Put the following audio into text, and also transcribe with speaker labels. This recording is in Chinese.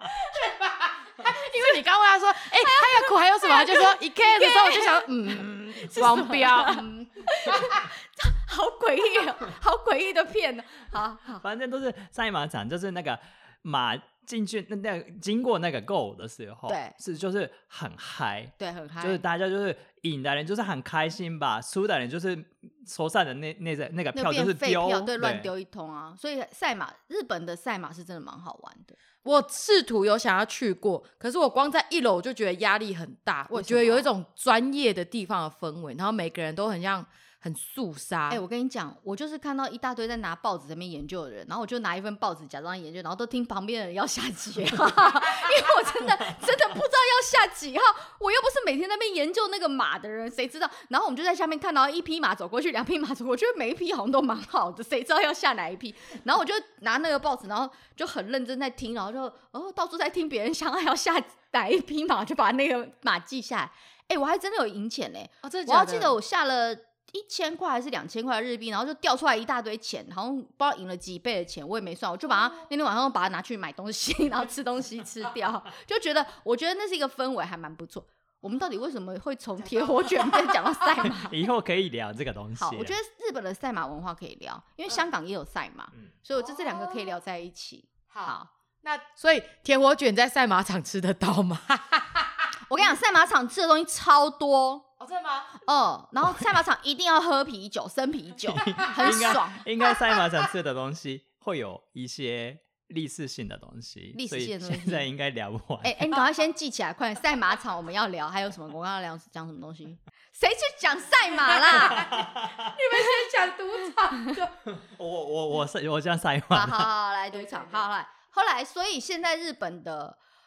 Speaker 1: 因为你刚问他说，哎、哈雅库还有什么？他就说 E K 的时候，我就想，嗯，王标， 嗯，
Speaker 2: 好诡异 哦，好诡异的片哦。好好，
Speaker 3: 反正都是赛马场，就是那个马进去那那经过那个 go 的时候，
Speaker 2: 对
Speaker 3: 是就是很嗨，
Speaker 2: 对，很嗨，
Speaker 3: 就是大家就是赢的人就是很开心吧，输的人就是手上的那那个那个
Speaker 2: 那
Speaker 3: 票就
Speaker 2: 变
Speaker 3: 是
Speaker 2: 废
Speaker 3: 丢，
Speaker 2: 票，对，乱丢一通啊。所以赛马，日本的赛马是真的蛮好玩的。
Speaker 1: 我试图有想要去过，可是我光在一楼我就觉得压力很大，我觉得有一种专业的地方的氛围，然后每个人都很像很肃杀，
Speaker 2: 哎、我跟你讲，我就是看到一大堆在拿报纸在那边研究的人，然后我就拿一份报纸假装研究，然后都听旁边的人要下几号， 因为我真的真的不知道要下几号，我又不是每天在那边研究那个马的人，谁知道？然后我们就在下面看到一匹马走过去，两匹马走过去，我觉得每一匹好像都蛮好的，谁知道要下哪一匹？然后我就拿那个报纸，然后就很认真在听，然后就哦到处在听别人想要下哪一匹马，就把那个马记下来。哎、我还真的有赢钱嘞、
Speaker 1: 哦，真的
Speaker 2: 我
Speaker 1: 假
Speaker 2: 要
Speaker 1: 的
Speaker 2: 记得我下了一千块还是两千块日币，然后就掉出来一大堆钱，好像不知道赢了几倍的钱，我也没算，我就把
Speaker 1: 哦
Speaker 2: 它那天晚上把它拿去买东西， 然后吃东西吃掉，就觉得我觉得那是一个氛围，还蛮不错。我们到底为什么会从铁火卷变讲到赛 马？
Speaker 3: 以后可以聊这个东西。
Speaker 2: 好，我觉得日本的赛马文化可以聊，因为香港也有赛马，
Speaker 3: 嗯
Speaker 2: 所以我觉得这两个可以聊在一起。
Speaker 1: 哦好
Speaker 2: 好，
Speaker 1: 那所以铁火卷在赛马场吃得到吗？
Speaker 2: 我跟你讲，赛马场吃的东西超多，
Speaker 1: 嗯哦，真的吗？
Speaker 2: 嗯，然后赛马场一定要喝啤酒，生啤 酒很
Speaker 3: 应该
Speaker 2: 爽。
Speaker 3: 应该赛马场吃的东西会有一些历史性的东西，
Speaker 2: 历史
Speaker 3: 所以
Speaker 2: 性的东
Speaker 3: 现在应该聊不完。
Speaker 2: 哎、哎、你赶快先记起来，快点！赛马场我们要聊，还有什么？我刚刚聊讲什么东西？谁去讲赛马啦？
Speaker 1: 讲赌场的，
Speaker 3: 我我我是我叫赛
Speaker 2: 嗯好
Speaker 3: 马
Speaker 2: 好
Speaker 3: 场，
Speaker 2: 好，来赌
Speaker 1: 对
Speaker 2: 场
Speaker 1: 对，对
Speaker 2: 好来。后来，所以现在日本的，